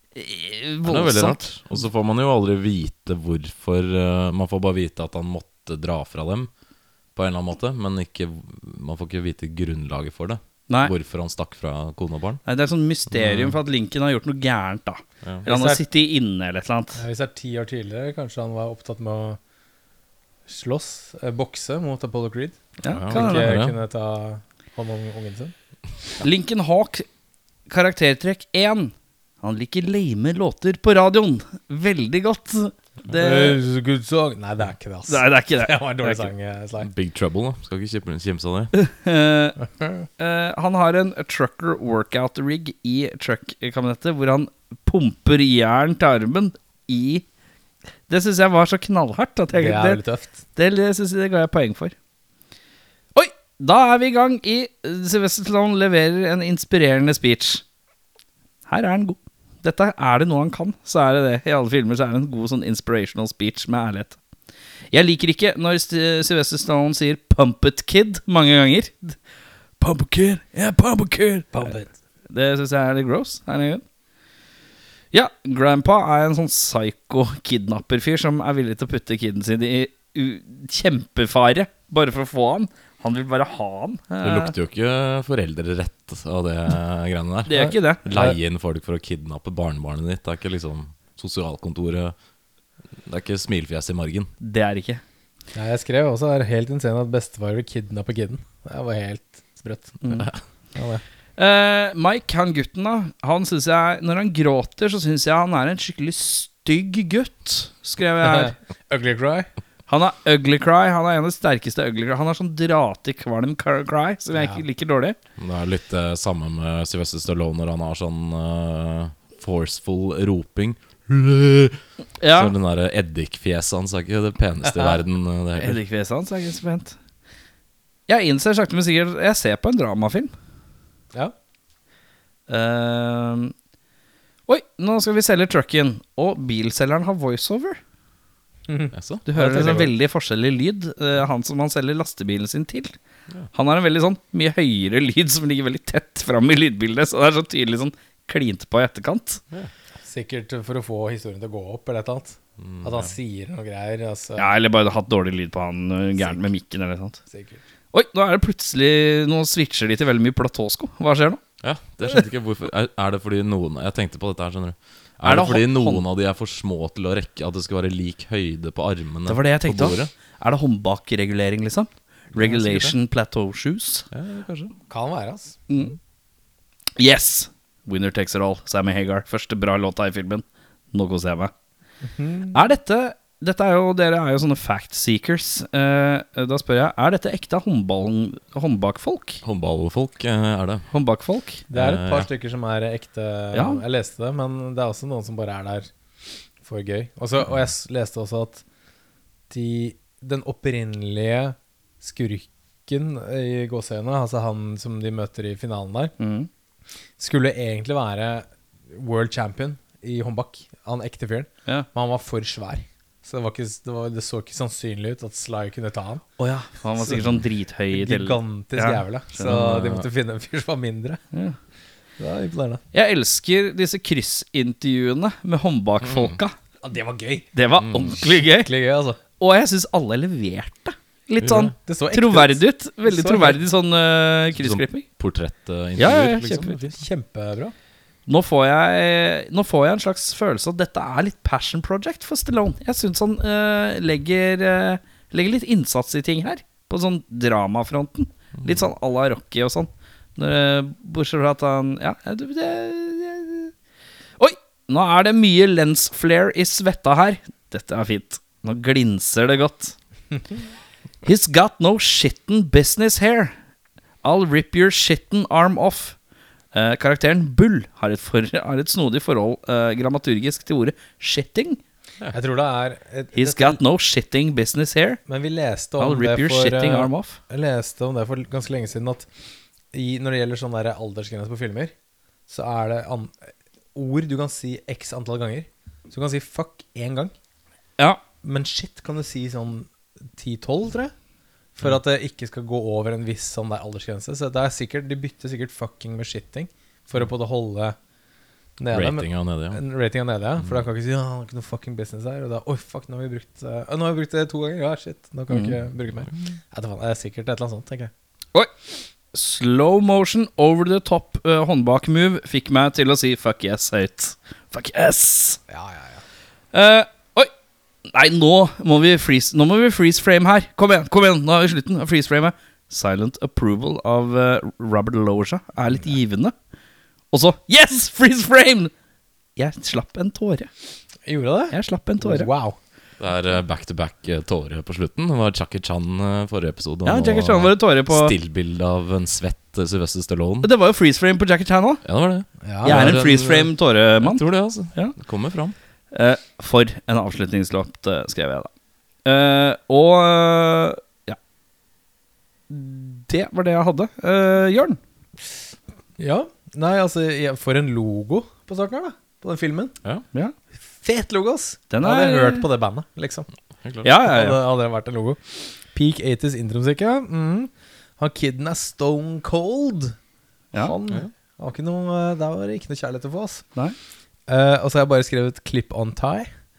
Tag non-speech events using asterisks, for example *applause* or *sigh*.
Eh, Det er veldig Voldsomt. rart. Og så får man jo aldri vite hvorfor eh, Man får bare vite at han måtte dra fra dem på en eller annen måte, men ikke, man får ikke vite grunnlaget for det. Nei. Hvorfor han stakk fra kone og barn. Nei, det er sånn mysterium Mm. for at Lincoln har gjort noe gærent, da. Ja. Eller han har sittet inne eller et eller annet. Ja, Eh, Hvis det er ti år tidligere, kanskje han var opptatt med å slåss, eh, bokse mot Apollo Creed. Ja, Ja, kan ikke- hende. Ikke det. kunne ta hånd om ungen sin. Lincoln Hawk, karaktertrekk 1. Han liker lame låter på radioen. Veldig godt. Det Good song. Nei, det er ikke det, ass. Nei, det er ikke det. *laughs* Det var en dårlig Det er ikke- sang, eh, Sly. Big Trouble, da. Skal ikke kjip- kimse av det. Eh, eh, han har en trucker workout rig i truckkabinettet, hvor han pumper jern til armen i Det syns jeg var så knallhardt at jeg Det er det, veldig tøft. det, synes jeg det ga jeg poeng for. Oi! Da er vi i gang i Sylvester Stallone leverer en inspirerende speech. Her er den god. Dette er det noe han kan, så er det det. I alle filmer så er det en god sånn inspirational speech med ærlighet. Jeg liker ikke når St- Sylvester Stallone sier 'pump it, kid' mange ganger. *laughs* Pump it, kid. Yeah, pump it, kid. Det syns jeg er litt gross. Er det grunn? Ja, grandpa er en sånn psycho kidnapperfyr som er villig til å putte kiden sin i u kjempefare bare for å få han. Han vil bare ha han. Det lukter jo ikke foreldrerett av det Eh, greiene der. Det gjør ikke det. Leie inn folk for å kidnappe barnebarnet ditt. Det er ikke liksom sosialkontoret Det er ikke smilefjes i margen. Det er ikke. Nei, jeg skrev også er helt insane at bestefar vil kidnappe kiden. Det var helt sprøtt. Ja, det. Mm. Eh, Mike, han gutten da Han synes jeg, Når han gråter, så syns jeg han er en skikkelig stygg gutt, skrev jeg *laughs* her. *laughs* Ugly cry. Han er ugly cry. Han er en av de sterkeste ugly cry. Han har sånn dratig kvalm car- cry, som jeg ikke liker dårlig. Men Det er litt det samme med Sylvester Stallone når han har sånn eh, forceful roping. Ja. Så den der eddikfjeset hans er ikke det peneste i verden. eh, Det heller. Henrik Vesand, så er jeg ikke så spent. Jeg innser sakte, men sikkert Jeg ser på en dramafilm. Ja. Eh, oi, nå skal vi selge trucken. Og bilselgeren har voiceover. Jaså? Du hører det en er sånn veldig veldig forskjellig lyd. eh, han som han selger lastebilen sin til. Han har en veldig sånn mye høyere lyd som ligger veldig tett fram i lydbildet. Så det er så tydelig sånn klint på i etterkant. Sikkert for å få historien til å gå opp, eller et eller annet. Mm. At han sier noe greier. Altså, Ja, Eller bare hatt dårlig lyd på han eh, gæren med mikken eller noe sånt. sikkert. Oi, nå er det plutselig Nå switcher de til veldig mye platåsko. Hva skjer nå? Ja, det skjønte ikke hvorfor er, er det fordi noen Jeg tenkte på dette her, skjønner du. Er, Er det, det fordi hånd- noen av de er for små til å rekke at det skal være lik høyde på armene? Det var det jeg tenkte på bordet? også. Er det håndbakregulering, liksom? Regulation plateau shoes. Mm. Ja, kanskje. Kan være, altså. Yes! Winner takes it all, Sammy Hagar. Første bra låta i filmen. Nå koser jeg meg. Er dette dette er jo, Dere er jo sånne fact seekers. Eh, da spør jeg, er dette ekte håndball, håndbakfolk? Håndballfolk eh, er det. Håndbakfolk? Det er et Eh, par ja. stykker som er ekte Ja. Jeg leste det, men det er også noen som bare er der for gøy. Og så- og jeg s- leste også at de, den opprinnelige skurken i gåseøynene, altså han som de møter i finalen der, Mm. skulle egentlig være world champion i håndbak, han ekte fyren. Ja. Men han var for svær, så det, var ikke, det, var, det så ikke sannsynlig ut at Sly kunne ta han. Å ja. Han var sikkert sånn drithøy i til- Gigantisk Ja. jævla. Så Skjønner. de måtte finne en fyr som var mindre. Ja. Det var imponerende. Jeg elsker disse kryssintervjuene med håndbakfolka. Mm. Ja, det var gøy. Det var ordentlig gøy. Skikkelig gøy, altså. Og jeg syns alle leverte. Litt Gjorde sånn det? Det så ekte ut. troverdig ut. Veldig Så troverdig sånn uh, kryssklipping. Sånn portrettintervjuer, Ja, ja, ja, liksom. kjempefint. Kjempebra. Nå, får jeg- nå får jeg en slags følelse av at dette er litt passion project for Stallone. Jeg syns han eh, legger eh, Legger litt innsats i ting her, på sånn dramafronten. Litt sånn à la Rocky og sånn. Når, eh, Bortsett fra at han Ja, eh, det, det, det Oi! Nå er det mye lens flare i svetta her. Dette er fint. Nå glinser det godt. He's got no shitten business here. I'll rip your shitten arm off. Eh, karakteren Bull har et, for, *laughs* har et snodig forhold eh, grammaturgisk til ordet shitting. Jeg tror det er et, He's got no shitting business here. Men vi leste I'll om det rip your for shitting eh, arm off. Jeg leste om det for ganske lenge siden at i, når det gjelder sånn der aldersgrense på filmer, så er det an ord du kan si x antall ganger. Så du kan si fuck én gang, Ja, men shit kan du si sånn 10-12, tror jeg. Mm. For at det ikke skal gå over en viss sånn der aldersgrense. Så det er sikkert, de bytter sikkert fucking med shitting Mm. for å både holde nede men- Ratinga nede, ja. en Rating er nede, ja. For da kan vi ikke si ja, det er ikke noe fucking business her. Og da, oi, fuck, nå har vi brukt eh, Nå har vi brukt det to ganger. Ja, shit. Nå kan vi ikke Mm. bruke mer. Ja, det faen, det er sikkert et eller annet sånt, tenker jeg. Oi. Slow motion over the top eh, håndbak-move fikk meg til å si fuck yes høyt. Fuck yes! Ja, ja, ja. Eh, oi! Nei, nå må vi freeze Nå må vi freeze frame her. Kom igjen, kom igjen, nå er vi i slutten. av Freeze frame Silent approval av eh, Robert Loja er litt givende. Og så yes! Freeze frame! Jeg slapp en tåre. Gjorde det? Jeg slapp en tåre. Wow. Det er eh, back to back eh, tåre på slutten. Det var Jackie Chan eh, forrige episode. Ja, og Jackie Chan var en tåre på Stillbilde av en svett eh, Sylvester Stallone. Det var jo freeze frame på Jackie Chan òg. Ja, det var det. Ja, Jeg er eh, det var eh, en en- freeze frame tåremann. Jeg tror det, altså. Ja. Det kommer fram. Eh, for en avslutningslåt, eh, skrev jeg da. Eh, og eh, ja. Det var det jeg hadde. Eh, Jørn? ja. Nei, altså, jeg- for en logo på starten her, da. På den filmen. Ja. Fet logo, ass! Den Hadde jeg er- hørt på det bandet, liksom. Helt klart. Ja, ja, Hadde, ja. hadde det vært en logo. Peak 80s intromusikk, ja. Mm. Han kiden er stone cold. Ja. Han har ikke noe eh, Der var det ikke noe kjærlighet å få, ass. Nei. Eh, og så har jeg bare skrevet 'clip on tie',